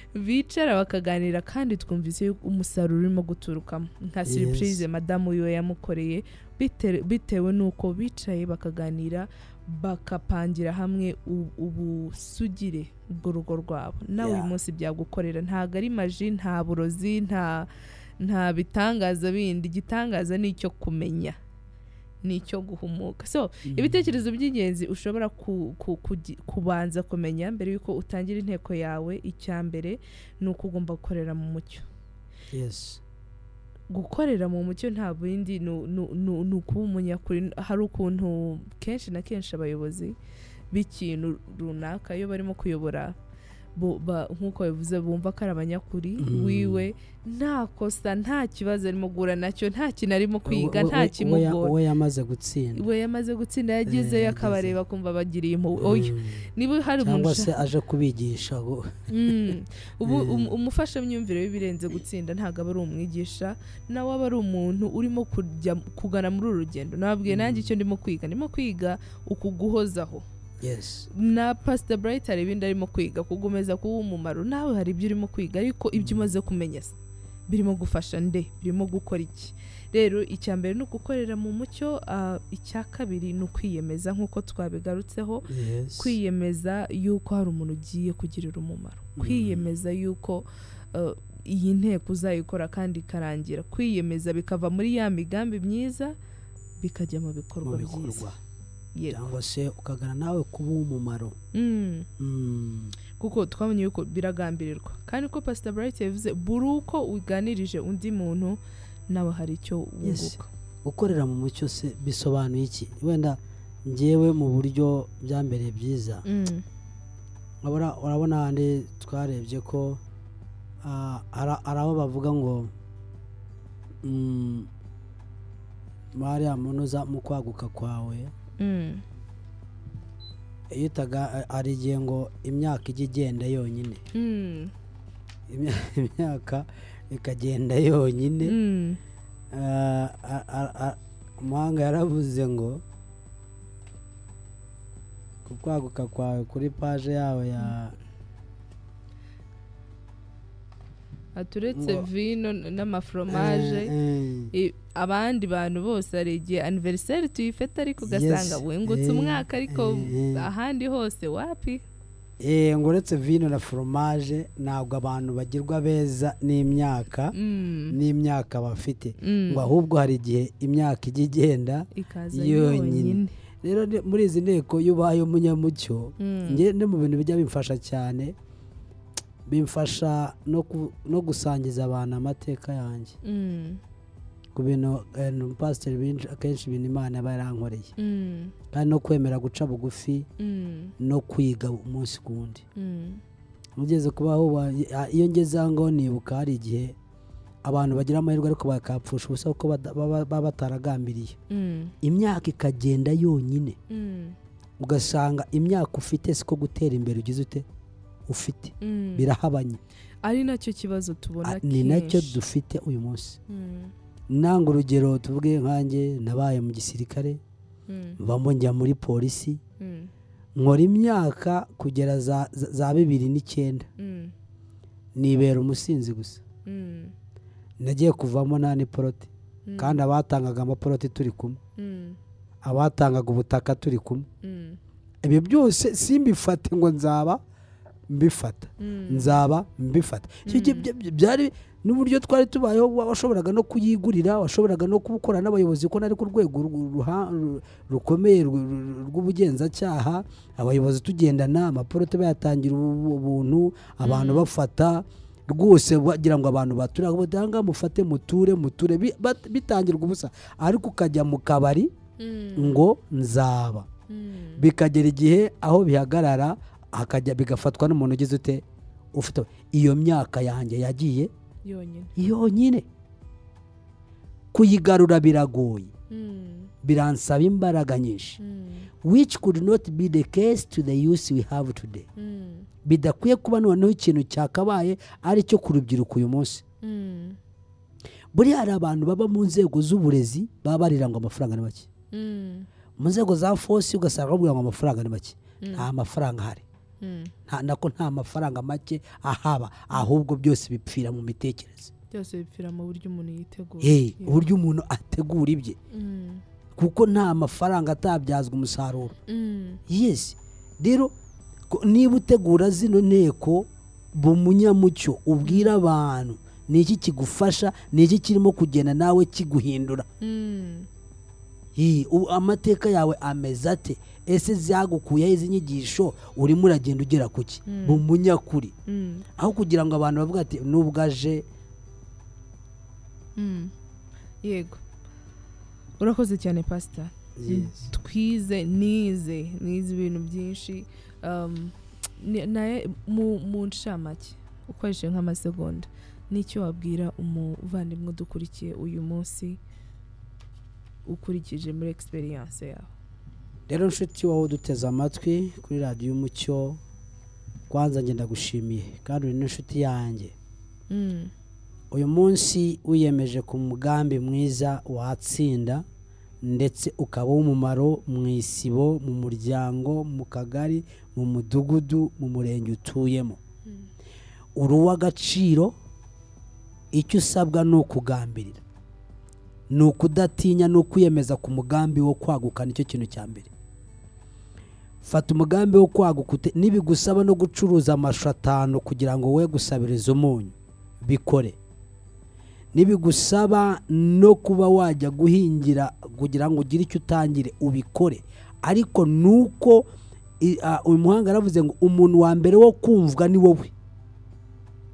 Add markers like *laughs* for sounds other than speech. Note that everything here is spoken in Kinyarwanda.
*laughs* bicara bakaganira kandi twumvise yuko umusaruro urimo guturukamo nka Yes. siripurize madamu wiwe yamukoreye bite- bitewe n'uko bicaye bakaganira bakapangira hamwe u- ubusugire bw'urugo rwabo nawe uyu Yeah. munsi byagukorera ntabwo ari maji nta burozi nta nta bitangaza bindi igitangaza ni icyo kumenya ni icyo guhumuka so ibitekerezo by'ingenzi ushobora ku- ku- kugi- kubanza kumenya mbere y'uko utangira inteko yawe icya mbere ni uko ugomba gukorera mu mucyo Yes. gukorera mu mucyo nta bindi ni u- ni u- ni u- ni ukuba umunyakuri hari ukuntu kenshi na kenshi abayobozi b'ikintu runaka iyo barimo kuyobora bo- ba- nk'uko bivuze bumva ko ari abanyakuri Mm. wiwe nta kosa nta kibazo arimo guhura nacyo nta kintu arimo kwiga We- we- nta we- we ya- kimugora we yamaze gutsinda we yamaze gutsinda yagezeyo yagezeyo. akabareba akumva bagiriye impuhwe oya Mm. niba hari umuntu cyangwa ushaka- se aje kubigisha ngo- Mm. ubu um- umufashamyumvire w'ibirenze gutsinda ntabwo aba ari umwigisha nawe aba ari umuntu urimo kujya kugana muri uru rugendo nababwiye nanjye icyo ndimo kwiga ndimo kwiga ukuguhozaho Yes. na pasita burayiti hari ibindi arimo kwiga kugumeza kuba umumaro nawe hari ibyo urimo kwiga ariko ibyo umaze kumenya se birimo gufasha nde birimo gukora iki rero icya mbere ni ugukorera mu mucyo ah, icya kabiri ni ukwiyemeza nk'uko twabigarutseho Yes. kwiyemeza yuko hari umuntu ugiye kugirira umumaro Mm. kwiyemeza yuko uh, iyi nteko uzayikora kandi ikarangira kwiyemeza bikava muri ya migambi myiza bikajya mu bikorwa mu byiza bikorwa Yego. cyangwa se ukagana nawe kuba uw'umumaro Mm. Mm. kuko twabonye yuko biragambirirwa kandi ko pasita burayiti yavuze buri uko uganirije undi muntu nawe hari icyo Yes. wunguka gukorera mu mucyo se bisobanuye iki wenda ngewe mu buryo byambereye byiza Mm. Urabona- urabona handi twarebye ko ah, ara- hari aho bavuga ngo mm, mariya munoza mu kwaguka kwawe Mm. iyo utaga hari igihe ngo imyaka ijya igenda yonyine Mm. Imya- *laughs* imyaka ikagenda yonyine Mm. Ah, ah, ah, ah, umuhanga yaravuze ngo ku kwaguka kwawe kuri paje yawe ya Ati uretse Ngo- vino n- n'amaforomaje Eh, eh. i- abandi bantu bose hari igihe aniveriseri tuyifata ariko Yes. ugasanga wengutse Eh, umwaka ariko eh, eh. ahandi hose wapi Eh, ngo uretse vino na foromaje ntabwo abantu bagirwa beza n'imyaka Mm. n'imyaka bafite Mm. ngo ahubwo hari igihe imyaka ijya igenda ikaza yonyine yonyine rero ni- muri izi nteko iyo ubaye umunyamucyo Mm. nge ni mu bintu bijya bimfasha cyane bimfasha no ku- no gusangiza abantu amateka yanjye Mm. ku bintu eh, pasiteri binj- akenshi ibintu imana aba yarankoreye Mm. kandi no kwemera guca bugufi Mm. no kwiga umunsi ku wundi Mm. ugeze kubaho wa- ya- iyo ngeze aho ngaho nibuka hari igihe abantu bagira amahirwe ariko bakapfusha ubusa kuko bada- baba baba bataragambiriye Mm. imyaka ikagenda yonyine Mm. ugasanga imyaka ufite siko gutera imbere ugize ute ufite Mm. birahabanye ari nacyo kibazo tubona Ah, ni nacyo kenshi. dufite uyu munsi Mm. nanga urugero tuvuge nkanjye nabaye mu gisirikare Mm. mvamo njya muri polisi Mm. nkora imyaka kugera za- za- za bibiri n'icyenda Mm. nibera umusinzi gusa Mm. nagiye kuvamo nta niporote Mm. kandi abatangaga amaporoti turi kumwe Mm. abatangaga ubutaka turi kumwe Mm. ibyo byose simbifate ngo nzaba mbifata Mm. nzaba mbifata Icyo gihe bya- bya- byari n'uburyo twari tubayeho wa- washoboraga no kuyigurira washoboraga no kubukorana n'abayobozi kuko nari ku rwego ru- ruha- ru- rukomeye ru- ru- rw'ubugenzacyaha abayobozi tugendana amaporote bayatangira ubu- ubuntu abantu Mm. bafata rwose bagira ngo abantu bature ahubwo danga mufate muture muture bi- bat- bitangirwa ubusa ariko ukajya mu kabari Mm. ngo nzaba Mm. bikagera igihe aho bihagarara hakajya bigafatwa n'umuntu ugize ute ufite iyo myaka yanjye yagiye yonyine yonyine kuyigarura biragoye Mm. biransaba imbaraga nyinshi Mm. which could not be the case to the youth we have today Mm. bidakwiye kuba noneho ikintu cyakabaye ari cyo ku rubyiruko uyu munsi Mm. buriya hari abantu baba mu nzego z'uburezi baba barira ngo amafaranga ni make Mm. mu nzego za fosi ugasanga babwira ngo amafaranga ni make nta mafaranga ahari Mm. nta- nako nta mafaranga make ahaba ahubwo byose bipfira mu mitekerereze byose bipfira mu buryo umuntu yiteguye Eh, Yeah. uburyo umuntu ategura ibye Mm. kuko nta mafaranga atabyazwa umusaruro Mm. yesi rero ko- niba utegura zino nteko bu munyamucyo ubwira abantu ni iki kigufasha ni iki kirimo kugenda nawe kiguhindura Mm. Ii, u- amateka yawe ameze ate ese zagukuyeho izi nyigisho urimo uragenda ugera ku ki mu munyakuri Mm. aho kugira ngo abantu bavuga ati nubwo aje Mm. yego urakoze cyane pasita twize nize nize ibintu byinshi um, ni- naye mu mu ncamake ukoresheje nk'amasegonda n'icyo wabwira umuvandimwe udukurikiye uyu munsi ukurikije muri experience yawe rero nshuti wowe uduteze amatwi kuri radiyo y'umucyo kwanza ngenda gushimiye kandi uri n'inshuti yanjye Mm, uyu munsi wiyemeje ku mugambi mwiza watsinda ndetse ukaba w'umumaro mu isibo mu muryango mu kagari mu mudugudu mu murenge utuyemo uri uw'agaciro icyo usabwa ni ukugambirira ni ukudatinya ni ukwiyemeza ku mugambi wo kwaguka nicyo kintu cya mbere fata umugambi wo kwaguka ute- nibigusaba no gucuruza amashu atanu kugira ngo we gusabirize umunyu bikore nibigusaba no kuba wajya guhingira kugira ngo ugire icyo utangire ubikore ariko nuko i- a, uyu muhanga yaravuze ngo umuntu wa mbere wo kumvwa ni wowe